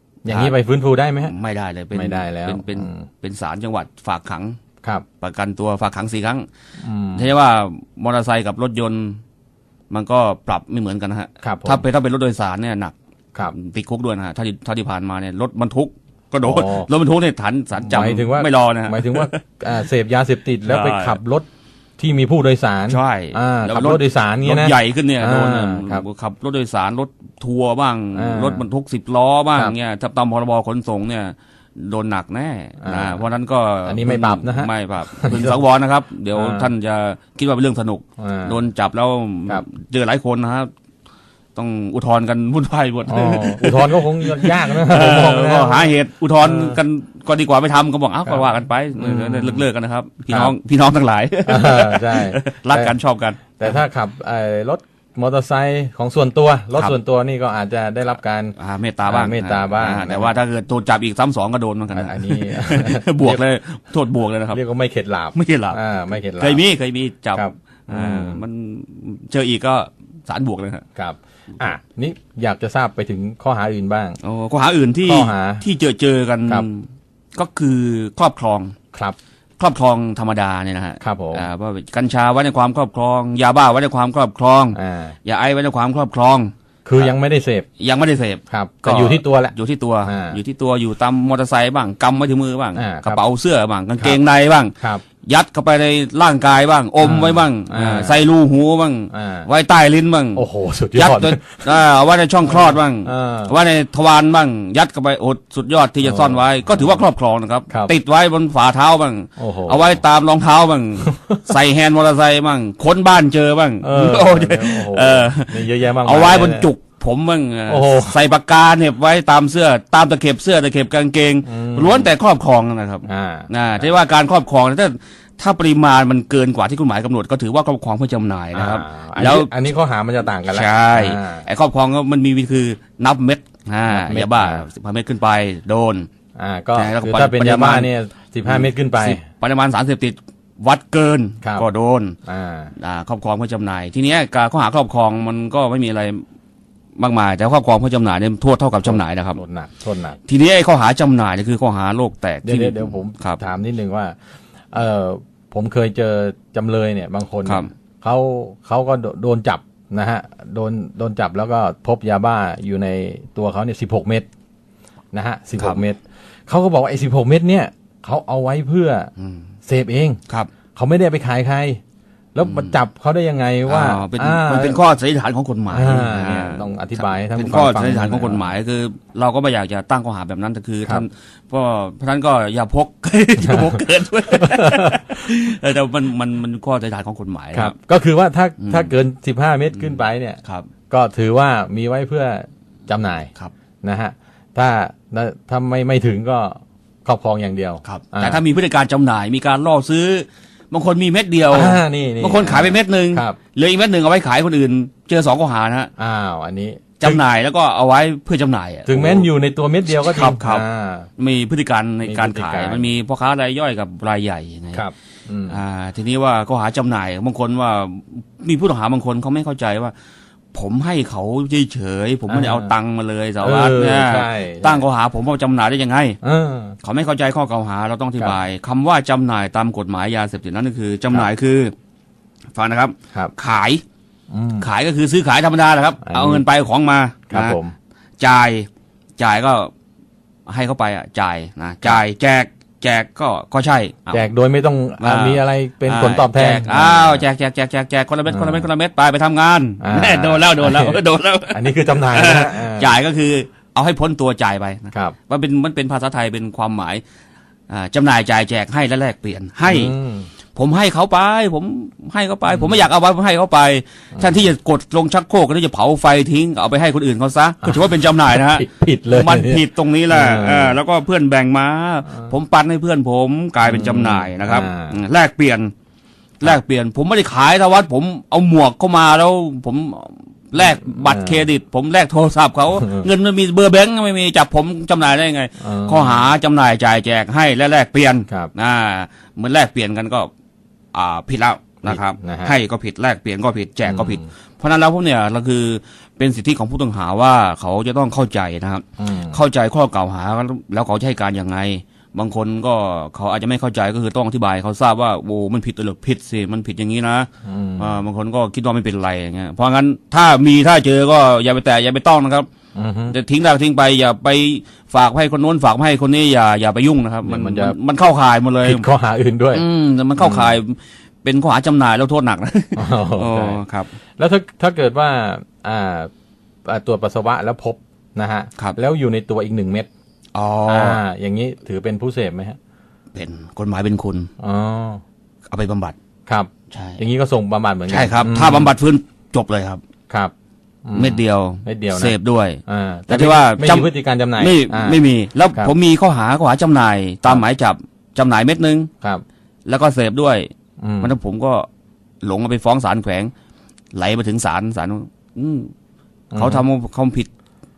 อย่างนี้ไปฟื้นฟูได้ไหมฮะไม่ได้เลยเป็นไม่ได้แล้ว เป็นเป็นอืมเป็นศาลจังหวัดฝากขังครับ ประกันตัวฝากขังสี่ครั้งอืมใช่ว่ามอเตอร์ไซค์กับรถยนต์ มันก็ปรับไม่เหมือนกันนะฮะครับผมถ้าเป็นถ้าเป็นรถโดยสารเนี่ยหนัก ครับติดคุกด้วยนะฮะถ้าที่ถ้าที่ผ่านมาเนี่ยรถบรรทุกก็โดนอ๋อ รถบรรทุกเนี่ยฐานสารจำหมายถึงว่าไม่รอนะฮะ หมายถึงว่าอ่าเสพยาเสพติดแล้วไปใช่ ขับรถที่มีผู้โดยสารใช่อ่าแล้วขับรรถถโดยสารรเงี้ยถนะ ใหญ่ขึ้นเนี่ยอ่าโดนน่ะครับขับรถโดยสารรถทัวร์บ้าง อ่ารถบรรทุกสิบล้อบ้างครับเนี่ยถ้าตามพรบขนส่งเนี่ยโดนหนักแน่อ่านะเพราะฉะนั้นก็อันนี้ไม่ปรับนะฮะไม่ปรับพึงสังวรนะครับ เดี๋ยวอ่าท่านจะคิดว่าเป็นเรื่องสนุก อ่าโดนจับแล้วครับ เจอหลายคนนะครับ ต้องอุทธรณ์กันวุ่นวายหมดอ๋ออุทธรณ์ก็คงยากนะเอผมมองอนะ ก็หาเหตุอุทธรณ์กันก็ดีกว่าไม่ทำก็บอกเอ้าครัก็บว่ากันไปอืมเลิกเลิกๆกันนะครับพี่ครับน้องพี่น้องทั้งหลายอ่าใช่ รักกันชอบกัน แต่ถ้าขับไอ้รถมอเตอร์ไซค์ของส่วนตัว รถครับ ส่วนตัวนี่ก็อาจจะได้รับการ อ่าเมตตาบ้างอ่าเมตตาบ้าง อ่แต่ว่าถ้าเกิดโดนจับอีกซ้ำสองก็โดนเหมือนกันอันนะอันนี้ บวกเลยโทษบวกเลยนะครับ เรียกว่าไม่เข็ดหลาบไม่ใช่หลับอ่าไม่เข็ดหลาบ เคยมีเคยมีจับครับอ่าอืม มันเจออีกก็ สารบวกเลยครับครับ อะนี่อยากจะทราบไปถึงข้อหาอื่นบ้างโอ้ข้อหาอื่นที่ข้อหาที่เจอเจอกันครับก็คือครอบครองครับครอบครองธรรมดาเนี่ยนะฮะครับผมอ่าว่ากัญชาไว้ในความครอบครอง ยาบ้าไว้ในความครอบครองอ่ายาไอซ์ไว้ในความครอบครอง คือยังไม่ได้เสพยังไม่ได้เสพครับ ก็ก็อยู่ที่ตัวแหละอยู่ที่ตัวอ่าอยู่ที่ตัวอยู่ตามมอเตอร์ไซค์บ้างกำไว้ที่มือบ้างอ่ากระเป๋าเสื้อบ้างกางเกงในบ้างครับ ยัดเข้าไปในร่างกายบ้าง อมไว้บ้างอ่าอ่าใส่รูหูบ้างอ่า ไว้ใต้ลิ้นบ้างโอ้โห สุดยยัดอดไว้อ่าเอาไว้ในช่องคลอดบ้างอ่าเอาไว้ในทวารบ้าง ยัดเข้าไปโอดสุดยอดที่จะซ่อนไว้ ก็ถือว่าครอบครองนะครับ ครับติดไว้บนฝ่าเท้าบ้าง โอ้โหเอาไว้ตามรองเท้าบ้าง ใส่แฮนด์มอเตอร์ไซค์บ้างค้นบ้านเจอบ้างเออโอ้ยโอ้โห เออ นี่เยอะแยะมากมยเอาไว้บนลยะจุก ผมบ้างเออโอ้โหใส่ปากกาเหน็บไว้ตามเสื้อ ตามตะเข็บเสื้อตะเข็บกางเกงอืมล้วนแต่ครอบครองนะครับอ่านะที่ว่าการครอบครองถ้าถ้าปริมาณมันเกินกว่าที่กฎหมายกำหนดก็ถือว่าครอบครองเพื่อจำหน่ายนะครับอ่าอันนี้แล้วอันนี้ข้อหามันจะต่างกันแล้วใช่อ่าไอ้ครอบครองก็มันมีวิธีคือนับเม็ดอ่านับเม็ดยาบ้าอ่าสิบห้าเม็ดขึ้นไปโดนอ่าก็ใช่แล้วก็คือถ้าเป็นปริยามาบ้าณเนี่ยสิบห้าเมตรขึ้นไปสิบปริมาณสารเสพติดวัดเกินครับก็โดนอ่าอ่าครอบครองเพื่อจำหน่าย ทีเนี้ยการข้อหาครอบครองมันก็ไม่มีอะไร มากมายแต่ครอบครองเพื่อจำหน่ายเนี่ยโทษเท่ากับจำหน่ายนะครับโทษหนักโทษหนักทีนี้ไอ้ข้อหาจำหน่ายเนี่ยคือข้อหาโรคแตกเดี๋ยวที่เดี๋ยวเดี๋ยวผมครับถามนิดนึงว่า เออผมเคยเจอจำเลยเนี่ย บางคนครับเขาเขาก็โดโดนจับนะฮะโดนโดนจับแล้วก็พบยาบ้าอยู่ในตัวเขาเนี่ยสิบหกเม็ดนะฮะสิบหกเม็ดเขาก็บอกว่าไอ้สิบหกเม็ดเนี่ยเขาเอาไว้เพื่ออืมเสพเอง ครับ เขาไม่ได้ไปขายใคร แล้วมาจับเขาได้ยังไงว่าอ่เป็นอ่ามันเป็นข้อสันนิษฐานของกฎหมายอ่าเนี่ยต้องอธิบายให้ท่านเป็นผู้ข้อฟังสันนิษฐานฟัของงกฎหมายคือ เราก็ไม่อยากจะตั้งข้อหาแบบนั้นแต่คือครับท่านเพราะเพราะฉะนั้นก็อย่าพกอย่าพกเกินด้วยเออแต่มันมันมันข้อสันนิษฐานของกฎหมายครับ ก็คือว่าถ้าอืมถ้าเกินสิบห้าเม็ดขึ้นไปเนี่ยครับก็ถือว่ามีไว้เพื่อจำหน่ายครับนะฮะถ้าถ้าไม่ไม่ถึงก็ครอบครองอย่างเดียวครับอ่แต่ถ้ามีพฤติการจำหน่ายมีการล่อซื้อ บางคนมีเม็ดเดียวอ่านี่นี่บางคนขายไปเม็ดหนึ่งครับ เหลืออีกเม็ดหนึ่งเอาไว้ขายคนอื่น เจอสองข้อหานะฮะอ้าวอันนี้จำหน่ายแล้วก็เอาไว้เพื่อจำหน่ายอะ ถึงแม้นอยู่ในตัวเม็ดเดียวก็จริครังบครับ อ่า มีพฤติการในการมีพฤติขายการมันมีพ่อค้ารายย่อยกับรายใหญ่ไงครับอืม อ่าทีนี้ว่าข้อหาจำหน่ายบางคนว่ามีผู้ต้องหาบางคนเขาไม่เข้าใจว่า ผมให้เขาเฉยๆผมไม่ได้เอาตังค์มาเลยสารวัตรเออเนี่ยใช่ตั้งข้อหาผมเอาจำหน่ายได้ยังไงเออเขาไม่เข้าใจข้อกล่าวหาเราต้องอธิบายคำว่าจำหน่ายตามกฎหมายยาเสพติดนั่นก็คือจำหน่ายคือ ฟังนะครับครับขายอืมขายก็คือซื้อขายธรรมดาแหละครับอันนี้เอาเงินไปเอาของมาครับนะผมจ่ายจ่ายก็ให้เขาไปอะจ่ายนะจ่ายแจก แจกก็ก็ใช่เอาแจกโดยไม่ต้องอ่าอ่ามีมีอะไรเป็นผลตอบแทนจกอ้าวแจกแจกแจกแจกแจกคนละเม็ดคนละเม็ดคนละเม็ดไปไปทำงานอ่าแน่โดนแล้วโดนแล้วโดนแล้ว อันนี้คือจำหน่ายนะฮะอ่าจ่ายก็คือเอาให้พ้นตัวจ่ายไปนะครับมันเป็นมันเป็นภาษาไทยเป็นความหมายอ่าจำหน่ายจ่ายแจกให้และแลกเปลี่ยนให้อืม ผมให้เขาไป ผมให้เขาไป ผมไม่อยากเอาไว้ผมให้เขาไปแทนที่จะกดลงชักโครกก็จะเผาไฟทิ้งเอาไปให้คนอื่นเขาซะก็ถือว่าเป็นจำหน่ายนะฮะผิดผิดเลยมันผิดตรงนี้แหละเออเออแล้วก็เพื่อนแบ่งมา ผมปันให้เพื่อนผมกลายเป็นจำหน่ายนะครับอ่าอืมแลกเปลี่ยนแลกเปลี่ยน ผมไม่ได้ขายทวัดผมเอาหมวกเข้ามาแล้วผมแลกบัตรเครดิต ผมแลกโทรศัพท์เขาเงินมันมีเบอร์แบงก์ไม่มีจับผมจำหน่ายได้ไงเออข้อหาจำหน่ายจ่ายแจกให้และแลกเปลี่ยนครับอ่าเหมือนแลกเปลี่ยนกันก็อ่า ผิดแล้วนะครับผิดนะฮะให้ก็ผิดแลกเปลี่ยนก็ผิดแจกก็ผิดอืมเพราะฉะนั้นแล้วพวกเนี่ยเราคือเป็นสิทธิของผู้ต้องหาว่าเขาจะต้องเข้าใจนะครับอืม เข้าใจข้อกล่าวหาแล้วเขาจะให้การยังไง บางคนก็เขาอาจจะไม่เข้าใจก็คือต้องอธิบายเขาทราบว่าโอ้มันผิดหรือผิดสิมันผิดอย่างนี้นะอืมอ่าบางคนก็คิดว่าไม่เป็นไรอย่างเงี้ยเพราะงั้นถ้ามีถ้าเจอก็อย่าไปแตะอย่าไปต้องนะครับอืม จะทิ้งได้ก็ทิ้งไปอย่าไปฝากให้คนโน้นฝากให้คนนี้อย่าอย่าไปยุ่งนะครับ มันมันจะมันเข้าข่ายหมดเลยผิดข้อหาอื่นด้วย อืมแต่มันเข้าข่ายเป็นข้อหาจำหน่ายแล้วโทษหนักนะอ๋อโอ้ใช่ครับ แล้วถ้าถ้าเกิดว่า อ่าอ่าตรวจปัสสาวะแล้วพบนะฮะครับแล้วอยู่ในตัวอีกหนึ่งเม็ดอ๋ออ่าอย่างนี้ถือเป็นผู้เสพไหมฮะ เป็นกฎหมายเป็นคุณอ๋อเอาไปบำบัดครับ ใช่ อย่างนี้ก็ส่งบำบัดเหมือนกัใช่ครับอืมถ้าบำบัดฟื้นจบเลยครับ ครับอื เม็ดเดียวเม็ดเดียวนะเสพด้วยอ่าแต่ที่ว่าไม่จำมีพฤติการจำหน่ายไม่อ่าไม่มีแล้วครับผมมีข้อหาข้อหาจำหน่าย ตามหมายจับจำหน่ายเม็ดนึงครับ แล้วก็เสพด้วยอืมมันนั้นผมก็หลงเอาไปฟ้องศาลแขวง ไหลมาถึงศาลศาลอืมเขาทำความผิด